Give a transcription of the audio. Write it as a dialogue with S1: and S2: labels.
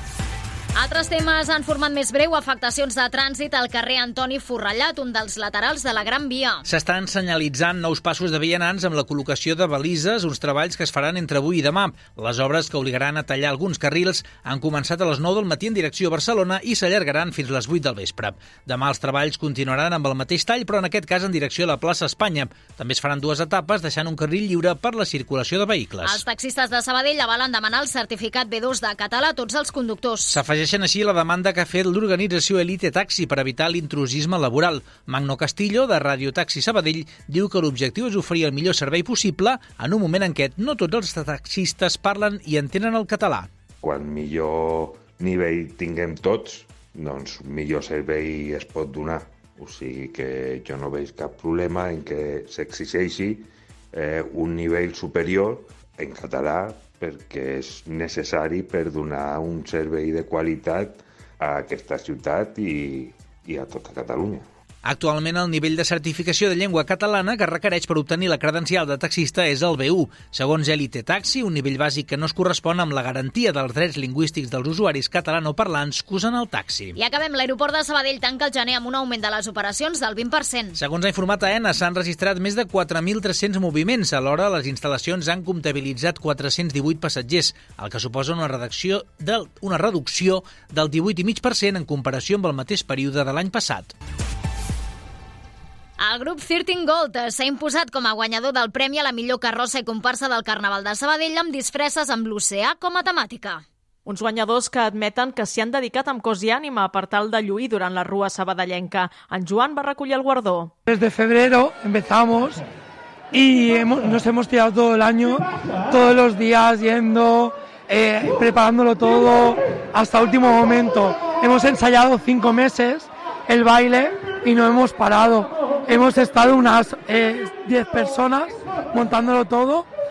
S1: Altres temes han format més breu afectacions de trànsit al carrer Antoni Forrellat, un dels laterals de la Gran Via.
S2: S'estan senyalitzant nous passos de vianants amb la col·locació de balises, uns treballs que es faran entre avui i demà. Les obres que obligaran a tallar alguns carrils han començat a les 9 del matí en direcció a Barcelona i s'allargaran fins a les 8 del vespre. Demà els treballs continuaran amb el mateix tall, però en aquest cas en direcció a la plaça Espanya. També es faran dues etapes, deixant un carril lliure per la circulació de vehicles.
S1: Els taxistes de Sabadell avalen demanar el certificat B2 de català a tots els conductors.
S2: S'afegeix Afegeixen així la demanda que ha fet l'organització Elite Taxi per evitar l'intrusisme laboral. Magno Castillo, de Radio Taxi Sabadell, diu que l'objectiu és oferir el millor servei possible en un moment en què no tots els taxistes parlen i entenen el català.
S3: Quan millor nivell tinguem tots, doncs millor servei es pot donar. O sigui que jo no veig cap problema en que s'exigeixi eh, un nivell superior en català perquè és necessari per donar un servei de qualitat a aquesta ciutat i, i a tota Catalunya.
S2: Actualment el nivell de certificació de llengua catalana que requereix per obtenir la credencial de taxista és el B1. Segons Elite Taxi, un nivell bàsic que no es correspon amb la garantia dels drets lingüístics dels usuaris catalanoparlants que usen el taxi.
S1: I acabem. L'aeroport de Sabadell tanca el gener amb un augment de les operacions del 20%.
S2: Segons ha informat AENA, s'han registrat més de 4.300 moviments. Alhora, les instal·lacions han comptabilitzat 418 passatgers, el que suposa una, redacció del, una reducció del 18,5% en comparació amb el mateix període de l'any passat.
S1: El grup 13 Gold s'ha imposat com a guanyador del premi a la millor carrossa i comparsa del Carnaval de Sabadell amb disfresses amb l'oceà com a temàtica.
S4: Uns guanyadors que admeten que s'hi han dedicat amb cos i ànima per tal de lluir durant la rua sabadellenca. En Joan va recollir el guardó.
S5: Desde febrero empezamos y hemos, nos hemos tirado todo el año, todos los días yendo, eh, preparándolo todo hasta último momento. Hemos ensayado cinco meses el baile y no hemos parado. Hemos estado unas 10 eh, personas montándolo todo.